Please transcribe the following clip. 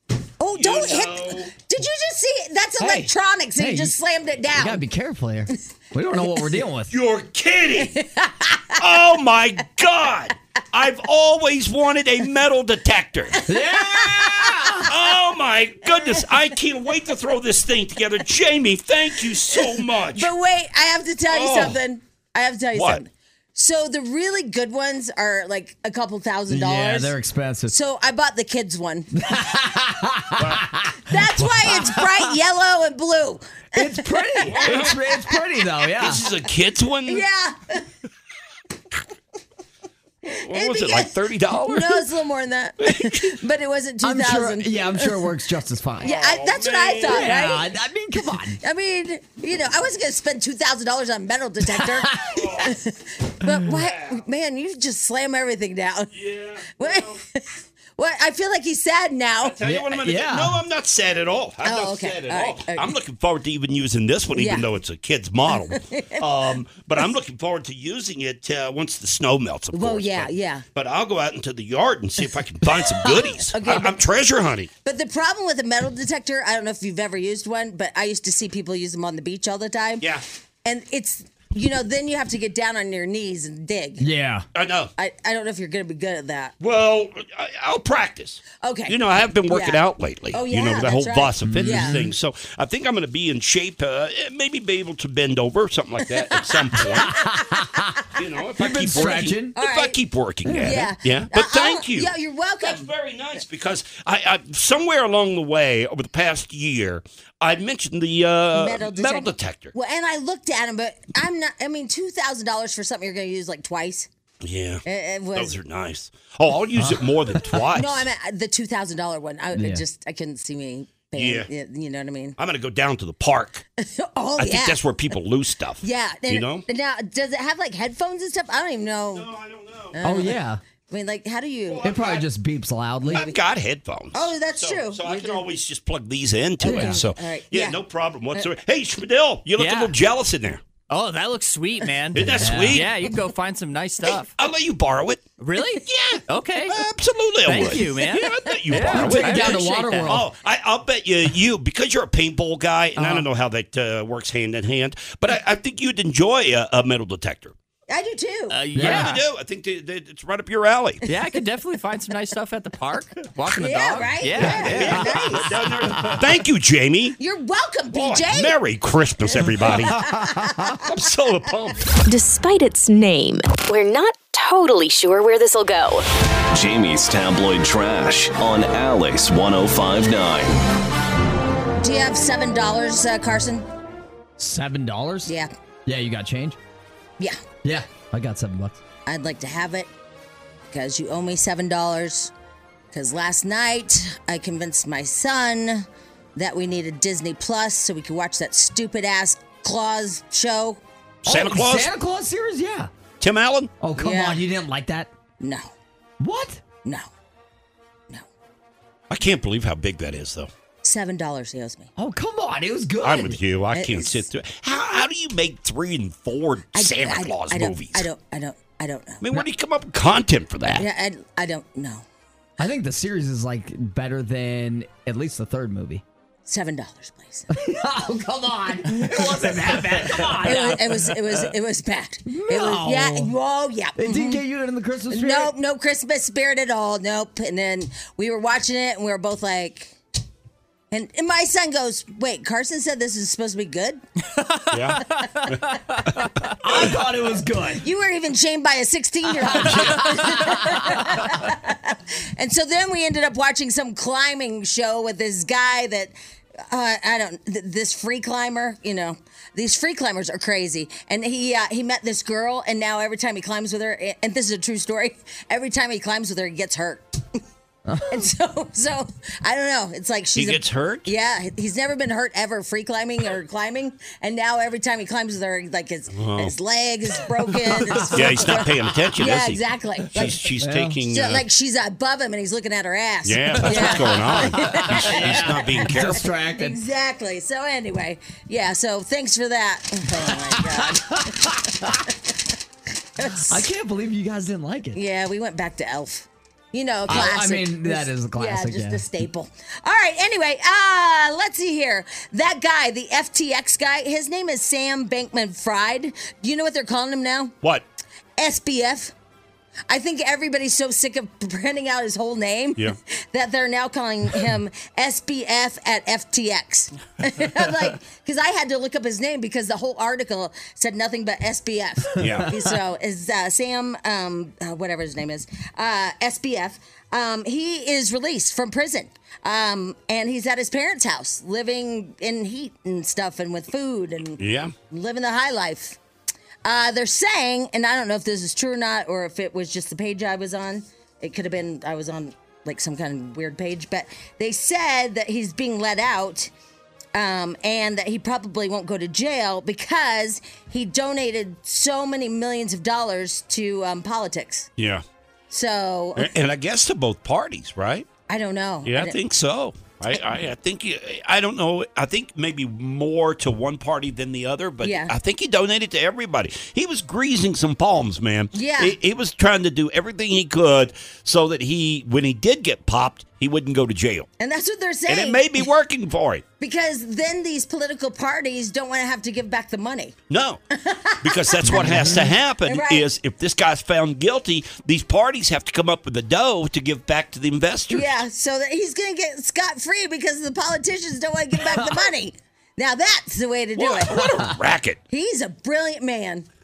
Oh, don't hit! Did you just see? That's electronics, and Hey, you just you- slammed it You gotta down. be careful here. We don't know what we're dealing with. You're kidding. oh my God. I've always wanted a metal detector. Yeah. Oh my goodness. I can't wait to throw this thing together. Jamie, thank you so much. But wait, I have to tell you Oh. something. I have to tell you What? something. So the really good ones are like a couple thousand dollars. Yeah, they're expensive. So I bought the kids one. That's why it's bright yellow and blue. It's pretty. it's, it's pretty though. Yeah. This is a kid's one? Yeah. What was it, like $30? No, it's a little more than that. but it wasn't two I'm sure. thousand. Yeah, I'm sure it works just as fine. Yeah, I, that's what I thought, Yeah, right? I mean, come on. I mean, you know, I wasn't going to spend two thousand dollars on a metal detector. but why, man, you just slam everything down. Yeah. What? what? I feel like he's sad now. Tell you what I'm gonna do. No, I'm not sad at all. I'm Oh, not okay. sad at All all. right. Okay. I'm looking forward to even using this one, even Yeah. though it's a kid's model. um, but I'm looking forward to using it uh, once the snow melts, of Well, course. yeah, but, yeah. But I'll go out into the yard and see if I can find some goodies. I, am treasure hunting. But the problem with a metal detector, I don't know if you've ever used one, but I used to see people use them on the beach all the time. Yeah. And it's You know, then you have to get down on your knees and dig. Yeah. I know. I, I don't know if you're going to be good at that. Well, I, I'll practice. Okay. You know, I have been working Yeah. out lately. Oh, You yeah, know, the that's whole right. Boss of Fitness Yeah. thing. So I think I'm going to be in shape, uh, maybe be able to bend over, something like that at some point. you know, if I keep working. All If I right. keep working at Yeah. Uh, oh, it. Yeah. But thank you. Yeah, you're welcome. That's very nice. because I, I somewhere along the way over the past year, I mentioned the uh, metal detector. Well, and I looked at him, but I'm not. I mean, two thousand dollars for something you're going to use like twice. Yeah, It- it was- those are nice. Oh, I'll use it more than twice. No, I meant uh, the two thousand dollar one. I Yeah. it just I couldn't see me paying. Yeah. it, You know what I mean? I'm going to go down to the park. Oh I yeah. think that's where people lose stuff. yeah. And, you know? and Now, does it have like headphones and stuff? I don't even know. No, I don't know. Oh yeah. I mean, like, how do you? It probably just beeps loudly. I've got headphones. Oh, that's true. So I can always just plug these into Yeah. it. So, All right. yeah, Yeah. no problem whatsoever. Hey, Schmidl, you look a Yeah. little jealous in there. Oh, that looks sweet, man. Isn't that sweet? Yeah, you can go find some nice stuff. I'll let you borrow it. Really? yeah. Okay. Uh, Absolutely, I Thank would. you, man. Yeah, I bet you Yeah, borrow I'll take it. it down to I appreciate that. Waterworld. Oh, I, I'll bet you, you because you're a paintball guy, and Uh-huh. I don't know how that uh, works hand in hand, but I, I think you'd enjoy a, a metal detector. I do too. Uh, I really do. I think they, they, it's right up your alley. Yeah, I could definitely find some nice stuff at the park. Walking the Yeah, dog. right? Yeah. Yeah, Thank you, Jamie. You're welcome, BJ. Merry Christmas, everybody. I'm so pumped. Despite its name, we're not totally sure where this'll go. Jamie's tabloid trash on Alice 1059. Do you have seven dollars, uh, Carson? Seven dollars? Yeah. Yeah, you got change? Yeah. Yeah. I got seven bucks. I'd like to have it because you owe me seven dollars. Because last night I convinced my son that we needed Disney Plus so we could watch that stupid ass Claus show. Santa Oh, Claus? Santa Claus series? Yeah. Tim Allen? Oh come Yeah. on, you didn't like that? No. What? No. I can't believe how big that is, though. Seven dollars he owes me. Oh come on, it was good. I'm with you. I It can't is- sit through. How, how do you make three and four Santa I- Claus I don't- movies? I don't. I don't. I don't know. I mean, where do you come up with content for that? Yeah, I, I don't know. I think the series is like better than at least the third movie. Seven dollars, please. oh come on, it wasn't that bad. Come on. It was. It was. It was, it was bad. It was, No. yeah. Oh yeah. It didn't mhm. get you in the Christmas spirit. Nope, no Christmas spirit at all. Nope. And then we were watching it and we were both like, and, and my son goes, Wait, Carson said this is supposed to be good? I thought it was good. You were even shamed by a 16 year old. and so then we ended up watching some climbing show with this guy that. Uh, I don't. Th- this free climber, you know, these free climbers are crazy. And he uh, he met this girl, and now every time he climbs with her, and this is a true story. Every time he climbs with her, he gets hurt. and so, so I don't know. It's like He she's a- gets hurt? Yeah, he- he's never been hurt ever free climbing or climbing, and now every time he climbs with her, like his Oh. his leg is broken. his Yeah, he's not paying attention, yeah, is he? exactly. She's- she's Well. taking, So, uh, like she's above him, and he's looking at her ass. Yeah, that's what's going on. He's, he's not being careful. Exactly. So anyway, yeah. So thanks for that. Oh I can't believe you guys didn't like it. Yeah, we went back to Elf. You know, a I- I classic. mean, that is a classic, Yeah, just yeah. a staple. All right. Anyway, uh, let's see here. That guy, the FTX guy, his name is Sam Bankman Fried. Do you know what they're calling him now? What? SBF. I think everybody's so sick of printing out his whole name Yeah. that they're now calling him SBF at FTX. I'm like, because I had to look up his name because the whole article said nothing but SBF. Yeah. so is uh, Sam, um, uh, whatever his name is, uh, SBF. Um, he is released from prison, um, and he's at his parents' house, living in heat and stuff, and with food and Yeah. living the high life. Uh, they're saying, and I don't know if this is true or not, or if it was just the page I was on. It could have been I was on like some kind of weird page, but they said that he's being let out, um, and that he probably won't go to jail because he donated so many millions of dollars to um, politics. Yeah. So And, and I guess to both parties, right? I don't know. Yeah, I don't- think so. I, I, I think you- I don't know. I think maybe more to one party than the other, but Yeah. I think he donated to everybody. He was greasing some palms, man. Yeah. he, he was trying to do everything he could so that he, when he did get popped, he wouldn't go to jail. And that's what they're saying. And it may be working for him. because then these political parties don't want to have to give back the money. No, because that's what has to happen Right. is if this guy's found guilty, these parties have to come up with the dough to give back to the investors. Yeah, so that he's going to get scot free because the politicians don't want to give back the money. Now that's the way to do it. What a racket. He's a brilliant man.